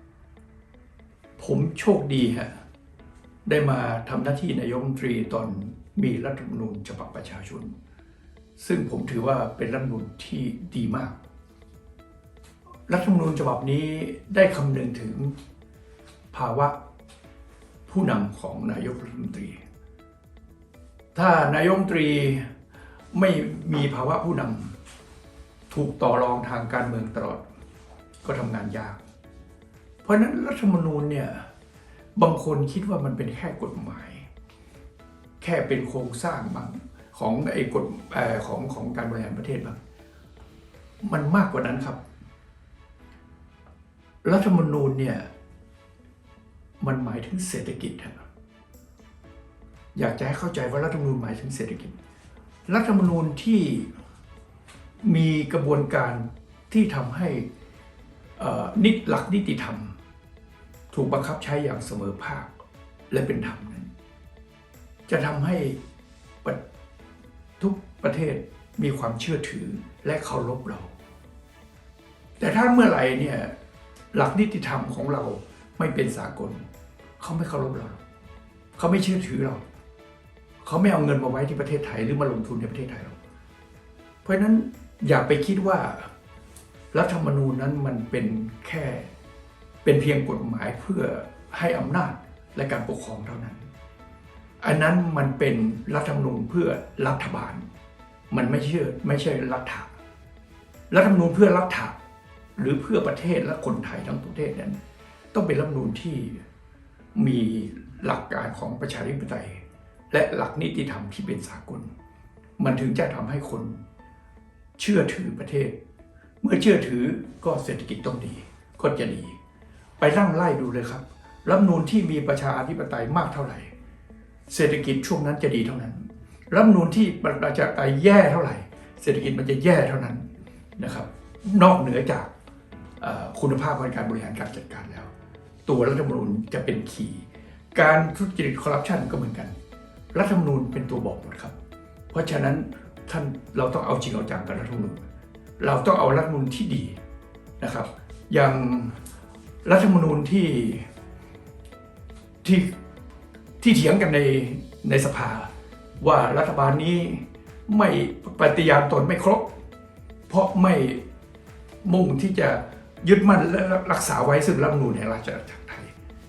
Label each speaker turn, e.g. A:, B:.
A: ผมโชคดีฮะ ได้มาทำหน้าที่นายกรัฐมนตรีตอนมีรัฐธรรมนูญฉบับประชาชน ซึ่งผมถือว่าเป็นรัฐธรรมนูญที่ดีมาก รัฐธรรมนูญฉบับนี้ได้คำนึงถึงภาวะผู้นำของนายกรัฐมนตรี ถ้านายกรัฐมนตรีไม่มีภาวะผู้นำถูกต่อรองทางการเมืองตลอด ก็ทำงานยาก เพราะนั้นรัฐธรรมนูญเนี่ยบางคนคิดว่ามันเป็นแค่กฎหมาย แค่เป็นโครงสร้างบางของไอ้กฎเอ่อของของการบริหารประเทศบางมันมากกว่านั้นครับ รัฐธรรมนูญเนี่ยมันหมายถึงเศรษฐกิจครับอยากจะให้เข้าใจว่ารัฐธรรมนูญหมายถึงเศรษฐกิจ รัฐธรรมนูญที่มีกระบวนการที่ทำให้ นิตหลักนิติธรรม ถูกบังคับใช้อย่างเสมอภาคและเป็นธรรมนั้น จะทำให้ทุกประเทศมีความเชื่อถือและเคารพเรา แต่ถ้าเมื่อไหร่เนี่ยหลักนิติธรรมของเราไม่เป็นสากล เขาไม่เคารพเรา เขาไม่เชื่อถือเรา เขาไม่เอาเงินมาไว้ที่ประเทศไทยหรือมาลงทุนในประเทศไทยหรอกเพราะฉะนั้นอย่าไปคิดว่า รัฐธรรมนูญนั้นมันเป็นแค่เป็นเพียงกฎหมายเพื่อให้อำนาจและการปกครองเท่านั้น อันนั้นมันเป็นรัฐธรรมนูญเพื่อรัฐบาล มันไม่เชื่อไม่ใช่รัฐะรัฐธรรมนูญเพื่อรัฐะหรือเพื่อประเทศและคนไทยทั้งประเทศนั้น ต้องเป็นรัฐธรรมนูญที่มีหลักการของประชาธิปไตย และหลักนิติธรรมที่เป็นสากล มันถึงจะทำให้คนเชื่อถือประเทศ เมื่อเชื่อถือก็เศรษฐกิจต้องดีก็จะดี ไปร่างไล่ดูเลยครับรัฐมนูญที่มีประชาธิปไตยมากเท่าไหร่ เศรษฐกิจช่วงนั้นจะดีเท่านั้นรัฐมนูญที่ประชาธิปไตยแย่เท่าไหร่ เศรษฐกิจมันจะแย่เท่านั้นนะครับ นอกเหนือจากคุณภาพของการบริหารการจัดการแล้ว ตัวรัฐธรรมนูญจะเป็นขีย์การทุจริตคอร์รัปชันก็เหมือนกัน รัฐธรรมนูญเป็นตัวบอกหมดครับ เพราะฉะนั้นท่านเราต้องเอาจริงเอาจังกับรัฐธรรมนูญ เราต้องเอารัฐมนูญที่ดีนะครับ อย่างรัฐมนูญที่ที่ที่เถียงกันในในสภา ว่ารัฐบาลนี้ไม่ปฏิญาณตนไม่ครบ เพราะไม่มุ่งที่จะยึดมั่นและรักษาไว้ซึ่งรัฐมนูญแห่งราชอาณาจักรไทย